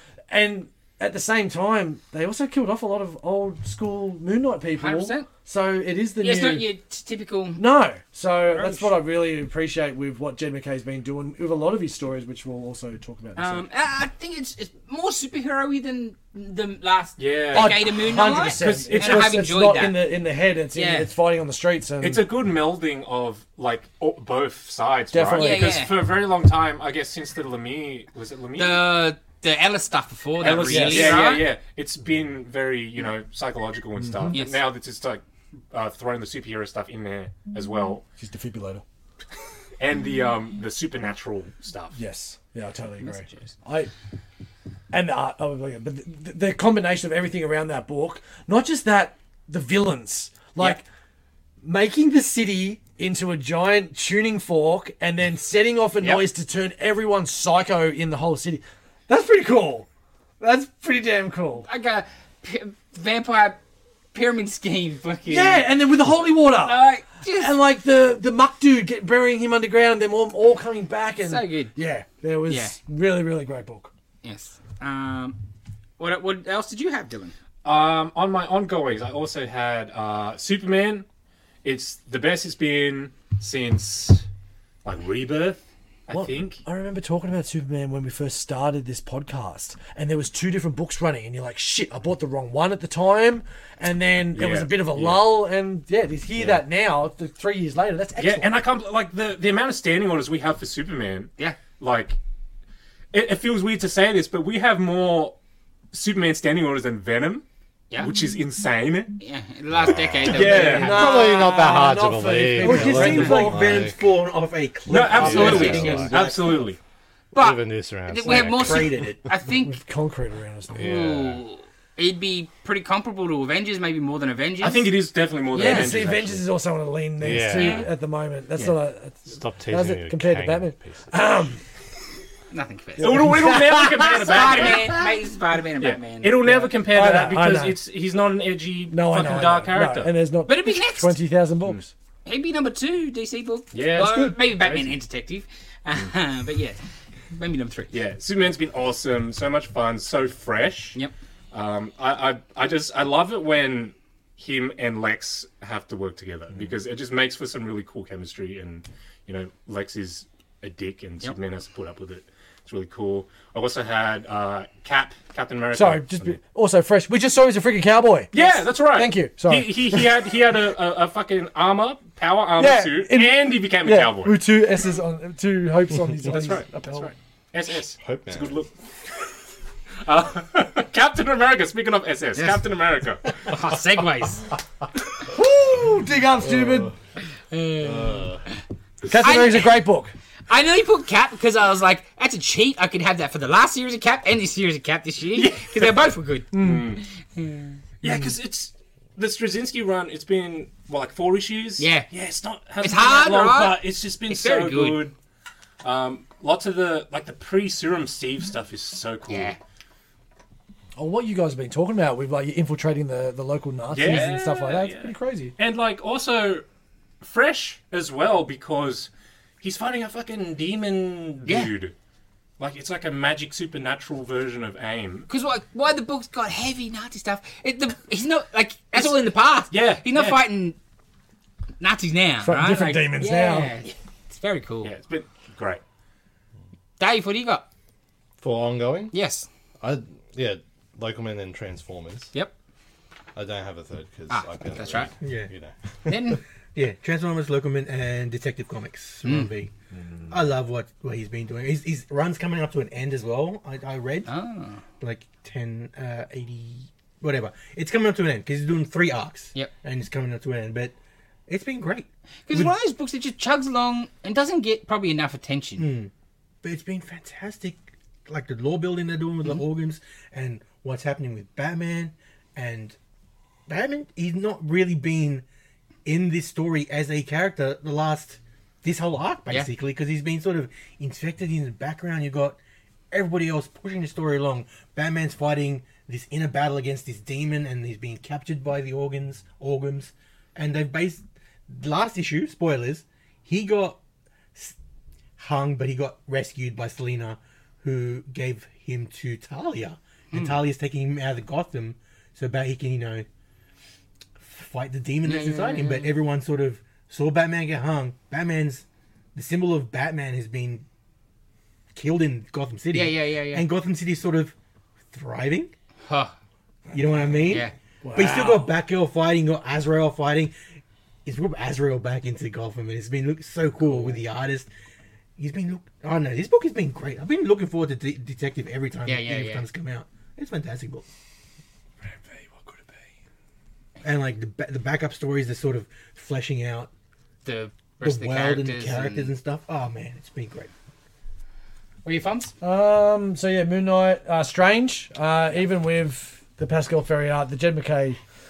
and at the same time, they also killed off a lot of old school Moon Knight people. 100%. So it is the yeah it's new. not your t- typical. No. So that's what I really appreciate with what Jed McKay's been doing with a lot of his stories, which we'll also talk about. This Um, I I think it's, it's more superhero-y than the last Yeah. decade of Moon Knight. 100%. And It's, I have just, it's enjoyed not that. in the in the head. It's Yeah. in, it's fighting on the streets and It's a good melding of like o- both sides, Definitely. right? Yeah, Because yeah. for a very long time, I guess since the Lemmy was it Lemmy? the the Ellis stuff before that, Ellis- really, yeah, right? yeah, yeah. It's been very you know psychological and stuff. Yes. Now that it's like uh, throwing the superhero stuff in there as well, she's defibrillator. and the um the supernatural stuff. Yes. Yeah, I totally agree. Messages. I and the art, oh, yeah, but the, the combination of everything around that book, not just that, the villains like making the city into a giant tuning fork and then setting off a Yep. noise to turn everyone psycho in the whole city. That's pretty cool. That's pretty damn cool. like a p- vampire pyramid scheme. Fucking Yeah, and then with the holy water. like just and like the the muck dude get, burying him underground, and them all, all coming back, and So good. Yeah, there was Yeah. really really great book. yes. Um, what what else did you have, Dylan? Um, on my ongoings, I also had uh, Superman. It's the best it's been since like Rebirth. I Well, think. I remember talking about Superman when we first started this podcast, and there was two different books running, and you're like, "Shit, I bought the wrong one at the time," and then it was Yeah, a bit of a yeah. lull, and yeah, to hear that now, th- three years later, that's Yeah, excellent. and I can't bel- like the the amount of standing orders we have for Superman. Yeah. like it, it feels weird to say this, but we have more Superman standing orders than Venom, Yeah. which is insane. Yeah. in The last decade. that Yeah. was- Probably not that hard not to for the believe. Well, it just Like, seems like Venom's fallen off a cliff. No, after absolutely, hitting him like- absolutely. But Even this round, we have more. Su- Cratered it. I think. concrete around us. now. Yeah. Ooh, it'd be pretty comparable to Avengers, maybe more than Avengers. I think it is definitely more than Yeah, Avengers, see, actually. Avengers is also on a lean these Yeah. too Yeah. at the moment. That's Yeah. not a. It's, Stop How's teasing it me compared to Kang Batman? piece of- nothing compares. It will, it'll never compare to Batman. Spider-Man, mate, Spider-Man and Yeah. Batman. It'll never compare to I know, that I because know. it's he's not an edgy no, I know. fucking I know. dark No, character. and there's not but it'd be next. twenty thousand Hmm. books. He'd be number two DC book. Yeah, it's Or good. Maybe Batman Crazy. and Detective. Uh, but yeah, maybe number three. yeah, Superman's been awesome, so much fun, so fresh. Yep. Um, I, I I just I love it when him and Lex have to work together Mm. because it just makes for some really cool chemistry. And you know, Lex is a dick, and Superman has to put up with it. It's really cool. I also had uh, Cap, Captain America. Sorry, just be, also fresh. We just saw he's a freaking cowboy. Yeah, that's right. Thank you. Sorry. He, he, he had he had a, a, a fucking armor, power armor Yeah, suit, in- and he became a Yeah, cowboy. with two S's on two hopes on his. That's on his right. That's lapel. right. SS. Hope It's a now. good look. Uh, Captain America. Speaking of SS, Captain America. Oh, segues. Woo! Dig up, stupid. Uh, Captain America's a great book. I nearly put Cap because I was like, that's a cheat. I could have that for the last series of Cap and this series of Cap this year because they both were good. Hmm. Yeah, because it's the Straczynski run. It's been what, like four issues. Yeah. yeah. It's not. Hasn't It's been that hard, long, right? But it's just been It's so very good. good. Um, lots of the like the pre-serum Steve stuff is so cool. Yeah. Oh, what you guys have been talking about with like infiltrating the, the local Nazis Yeah, and stuff like that. It's yeah. pretty crazy. and like also fresh as well because he's fighting a fucking demon Yeah. dude. Like it's like a magic supernatural version of AIM. Because why, why the book's got heavy Nazi stuff? It, the, he's not like that's all in the past. Yeah, he's not yeah. fighting Nazis now. Fighting right? different demons now. yeah. It's very cool. Yeah, it's been great. Dave, what do you got? For ongoing, Yes. I yeah, local men and Transformers. Yep. I don't have a third because Ah, I've been that's read, right. Yeah. You know, Then Yeah, Transformers, Locoman, and Detective Comics. Run B. I love what, what he's been doing. His, his run's coming up to an end as well. I, I read oh, like 10, uh, 80, whatever. It's coming up to an end because he's doing three arcs. Yep. And it's coming up to an end, but it's been great. because one of those books that just chugs along and doesn't get probably enough attention. Hmm. But it's been fantastic. Like the law building they're doing with the organs and what's happening with Batman. And Batman, he's not really been in this story as a character the last, this whole arc basically, because he's been sort of infected in the background. You've got everybody else pushing the story along. Batman's fighting this inner battle against this demon and he's being captured by the organs, organs. And they've based, last issue, spoilers, he got hung, but he got rescued by Selina, who gave him to Talia. Hmm. And Talia's taking him out of Gotham so that he can, you know, fight the demon that's inside him. But everyone sort of saw Batman get hung. Batman's the symbol of Batman has been killed in Gotham City. Yeah, yeah, yeah, yeah. And Gotham City's sort of thriving. Huh. You know what I mean? Yeah. But you still got Batgirl fighting, you got Azrael fighting. He's brought Azrael back into Gotham, and it's been look so cool with the artist. He's been look. Oh no, this book has been great. I've been looking forward to De- Detective every time. Yeah, yeah, every yeah. time it's come out. It's a fantastic book. And like the ba- the backup stories, they're sort of fleshing out The rest of the the world and the characters. characters and... and- stuff. Oh man, it's been great. Were you funds? Um, so yeah, Moon Knight, uh, Strange. Uh, even with the Pascal Ferry art, the Jed McKay